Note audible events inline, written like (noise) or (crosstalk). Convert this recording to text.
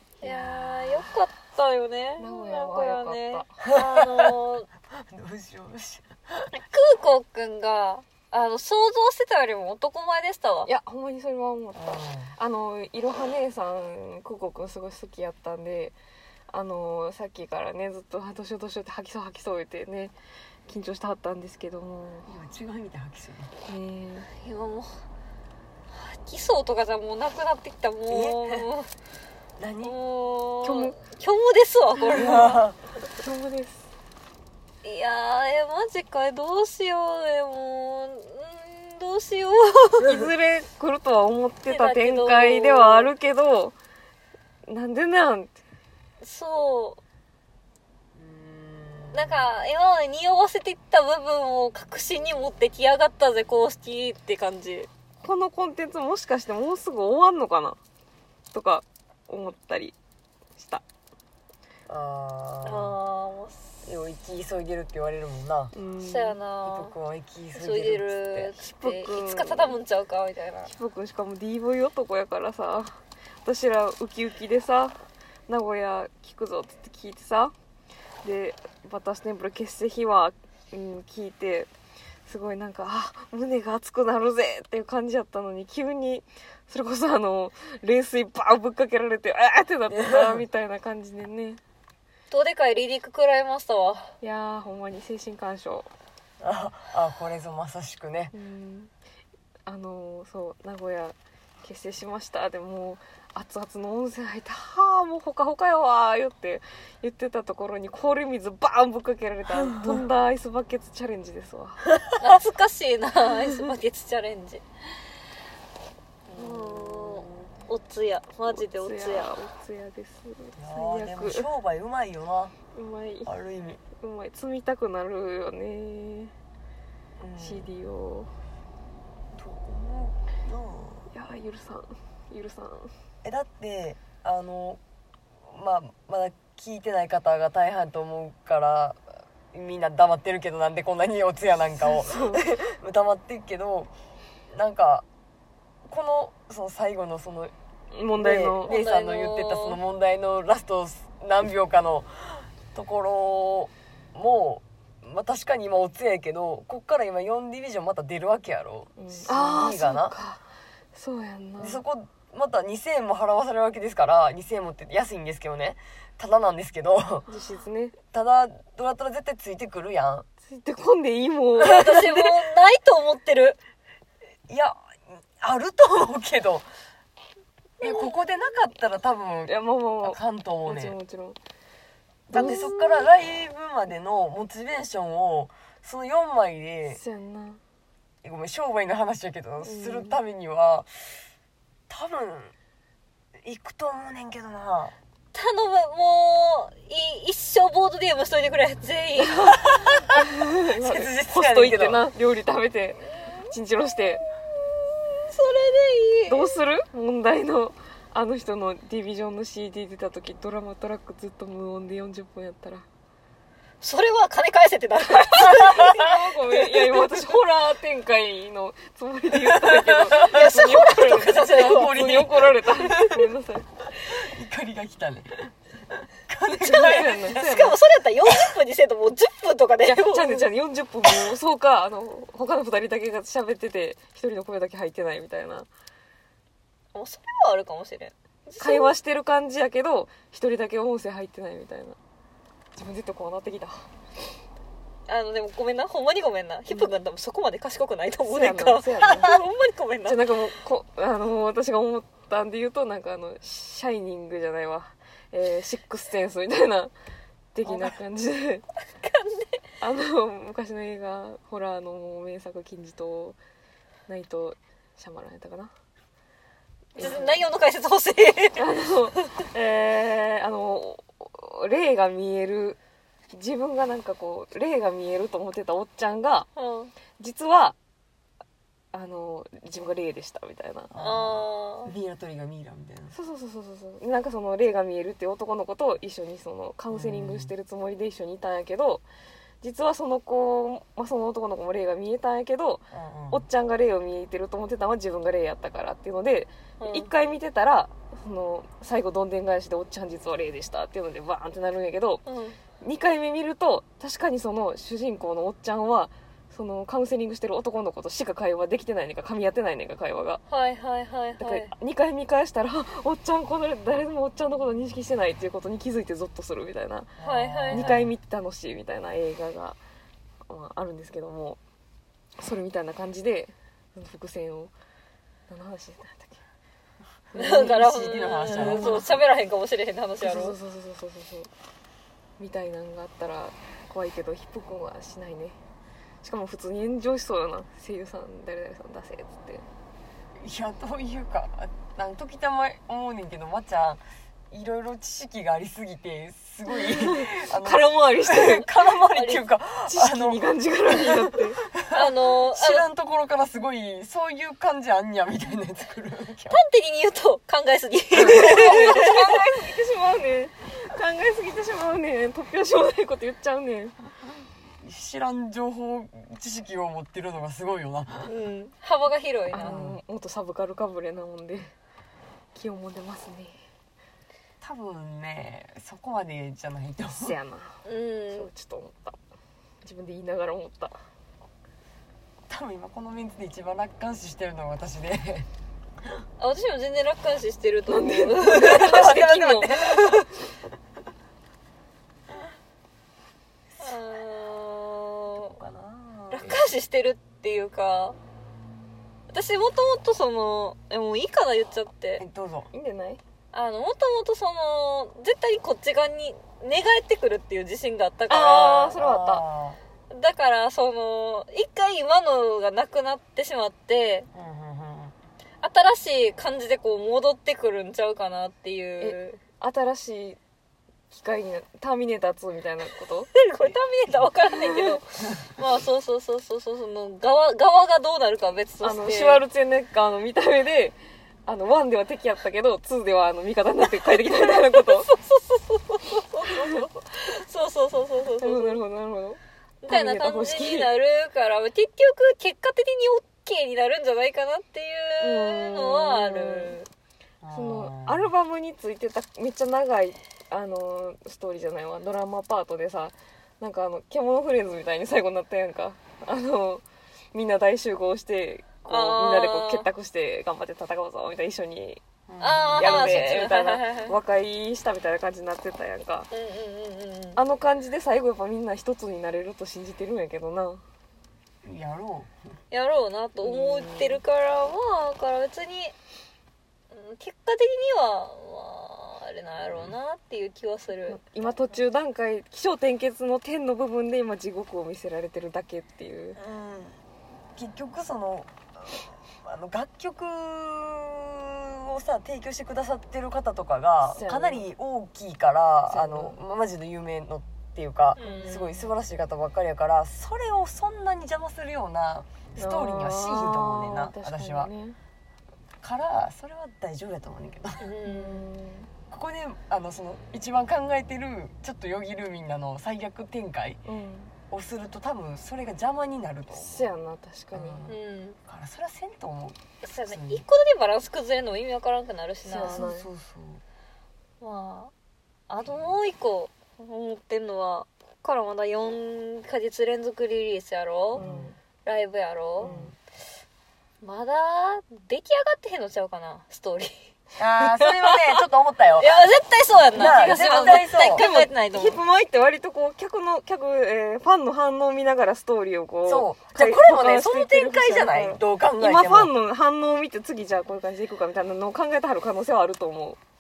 いやーよかったよね名古屋は良かった名古屋ねあのーどうしようどうしよ空港くんがあの想像してたよりも男前でしたわいやほんまにそれは思っうたあのいろは姉さんココくんすごい好きやったんであのさっきからねずっと「あどうしようどうしよう」って吐きそう吐きそう言ってね緊張してはったんですけどもうん今違う意味で吐きそうね今もう基礎とかじゃもうなくなってきたもう何もう虚無虚無ですわこれ (laughs) 今日ですいやーえマジかどうしようえもううんどうしよう (laughs) いずれ来るとは思ってた展開ではあるけどなんでなんてそううなんか今まで匂わせていった部分を確信に持ってきやがったぜ公式って感じこのコンテンツもしかしてもうすぐ終わんのかなとか思ったりしたあああもあよう行き急いでるって言われるもんなうんうそやヒなポ君は行き急急いいででるるっつってっヒップて君いつか畳むんちゃうかみたいなヒポ君しかも DV 男やからさ私らウキウキでさ名古屋聞くぞっつって聞いてさでバターステンプル結成秘話、うん、聞いてすごいなんかあ胸が熱くなるぜっていう感じやったのに急にそれこそあの冷水バーンぶっかけられてあーってなったみた (laughs) いな感じでねどでかい離陸食らいましたわいやーほんまに精神干渉 (laughs) ああこれぞまさしくねうんあのーそう名古屋結成しましたでもう熱々の温泉入って「はあもうほかほかやわ」言って言ってたところに氷水バーンぶっかけられた飛んだアイスバケツチャレンジですわ懐かしいなアイスバケツチャレンジもうおつやマジでおつやおつやですいやー最でも悪商売うまいようまいなある意味、うまい積みたくなるよねうん、 CD をと思うないやー許さん許さんえだってあのまあまだ聞いてない方が大半と思うからみんな黙ってるけどなんでこんなにお通夜なんかをそう黙ってるけどなんかこのその最後のその問題のレイレイさんの言ってたその問題のラスト何秒かのところも、まあ、確かに今おつやけどこっから今4ディビジョンまた出るわけやろ、うん CD ああそうがなかそうやんなでそこまた2000円も払わされるわけですから2000円もって安いんですけどねただなんですけど (laughs) 実質ねただドラトラ絶対ついてくるやついてこんでいい (laughs) もん私もうないと思ってるんいやあると思うけどいやここでなかったら多分いやまあまああまかんとあ思うもちねろんもちろんだってそっからライブまでのモチベーションをその4枚でそうや (laughs) んなごめん商売の話やけど、んするためには多分行くと思うねんけどな頼むもうい一生ボードゲームしといてくれ全員切実ホやストね行っんけてどな料理食べてチンチロしてそれでいいどうする問題のあの人のディビジョンの CD 出た時ドラマトラックずっと無音で40分やった (laughs) らそれは金返せってなるごめんいや今私ホラー展開のつもりで言ったんだけ (laughs) どいやそれは怒られたじゃない (laughs) 普通に怒られたごめんな (laughs) さい怒りが来たねしかもそれやったら40分にせんともう10分とかでじゃもじゃあうねじゃあね40分もそうかあの他の2人だけが喋ってて1人の声だけ入ってないみたいなもうそれはあるかもしれん会話してる感じやけど1人だけ音声入ってないみたいな自分で言ってこうなってきたあのでもごめんなほんまにごめんなヒップ君多分そこまで賢くないと思うねんかそうやなそうやほんまにごめんなじゃあなんかもうこあの私が思ったんで言うとなんかあの「シャイニング」じゃないわ「えー、シックスセンス」みたいな的な感じであの昔の映画ホラーの名作「金字塔」「ナイト・シャマラン」やったかなちょっと内容の解説欲しいあの、えー、あの、霊が見える、自分がなんかこう、霊が見えると思ってたおっちゃんが、うん実は、あの、自分が霊でした、みたいな。あミイラ鳥がミイラみたいなそうそうそうそうそう。なんかその、霊が見えるっていう男の子と一緒にその、カウンセリングしてるつもりで一緒にいたんやけど、実はその子、まあ、その男の子も霊が見えたんやけど、うんうんおっちゃんが霊を見えてると思ってたのは自分が霊やったからっていうので、ーうん一回見てたらその最後どんでん返しでおっちゃん実は霊でしたっていうのでバーンってなるんやけどうん2回目見ると確かにその主人公のおっちゃんはそのカウンセリングしてる男の子としか会話できてないねんか噛み合ってないねんか会話がはいはいはいだはからい2回見返したら (laughs) おっちゃんこの誰でもおっちゃんのこと認識してないっていうことに気づいてゾッとするみたいなはいはいはい2回見て楽しいみたいな映画が、まあ、あるんですけどもそれみたいな感じで伏線を何の話してたんだっけだから CD の話やろうんそう喋らへんかもしれへん話そうやそうろそうそうそうそうそうみたいなんがあったら怖いけどヒップ君はしないねしかも普通に炎上しそうよな声優さん誰々さん出せっつっていやというかあなん時たま思うねんけどまっちゃんいろいろ知識がありすぎてすごいあの空回 (laughs) りしてる空回りっていうか知あ識のにがんじがらみになってあの知あのらんところからすごいそういう感じあんにゃみたいなやつ来る端的に言うと考えすぎ考えすぎてしまうねん考えすぎてしまうねん突拍子もないこと言っちゃうねん知らん情報知識を持ってるのがすごいよなうん幅が広いあなの元サブカルかぶれなもんで気をもんでますね多分ねそこまでじゃないと思せやなうそうんちょっと思った自分で言いながら思ったう多分今このメンツで一番楽観視してるのが私であ私も全然楽観視してると思う (laughs) 私待って昨待って日待ってあーそうかな楽観視してるっていうか私もともとそのえもういいかな言っちゃっえてどうぞいいんじゃないあのもともとその絶対にこっち側に寝返ってくるっていう自信があったあーかそれはあらだからその一回今のがなくなってしまってったうんうんうん新しい感じでこう戻ってくるんちゃうかなっていう新しい機械になターミネーター2みたいなことこれターミネーター分からないけ (laughs) どまあそうそうそうそうそうその側側がどうなるかは別とあしてのシュワルツェネッガーの見た目であの1では敵やったけど2ではあの味方になって帰ってきたみたいなことそうそうそうそうそうそうなるほどなるほどなるほどみたいな感じになるから結局結果的に OK になるんじゃないかなっていうのはあるそのアルバムについてためっちゃ長いあのストーリーじゃないわドラマパートでさなんかあの獣フレンズみたいに最後になったやんかあのみんな大集合してこうあみーんなでこう結託して頑張って戦おうぞみたいな一緒にあーやるあーそっちでねみたいはいはいはない和解したみたいな感じになってたやんかうんうんうんうんうんあの感じで最後やっぱみんな一つになれると信じてるんやけどなやろやろうなと思ってるから、まあだから別にうん結果的には、まあ、あれなんやろうなっていう気はする、今途中段階起承転結の天の部分で今地獄を見せられてるだけっていうう、結局そのあの楽曲をさ提供してくださってる方とかがそうやねかなり大きいかそうらあやねのまマジの有名のっていうか、うんすごい素晴らしい方ばっかりやからそれをそんなに邪魔するようなストーリーにはしいと思うねんなあー私は確か。にねからそれは大丈夫やと思うねんけど (laughs) うんここであのその一番考えてるちょっとよぎるみんなの最悪展開うん、うん、をすると多分それが邪魔になると思うそやな確かに、うんうんからそれはせんと思うそうやねうん一個だけバランス崩れるのも意味わからんくなるしなそうそうそうまああともう一個思ってんのはからまだ4ヶ月連続リリースやろ、うんライブやうろ、んまだ出来上がってへんのちゃうかなストーリーああそれは (laughs) ねちょっと思ったよいや絶対そうやんななあ気がする絶対そ絶う対考えてないと思ヒうップマイって割とこう客の客、えーファンの反応を見ながらストーリーをこうそうじ書ゃあいこれもねその展開じゃないどう考えても今ファンの反応を見て次じゃあこういう感じでいくかみたいなのを考えてはる可能性はあると思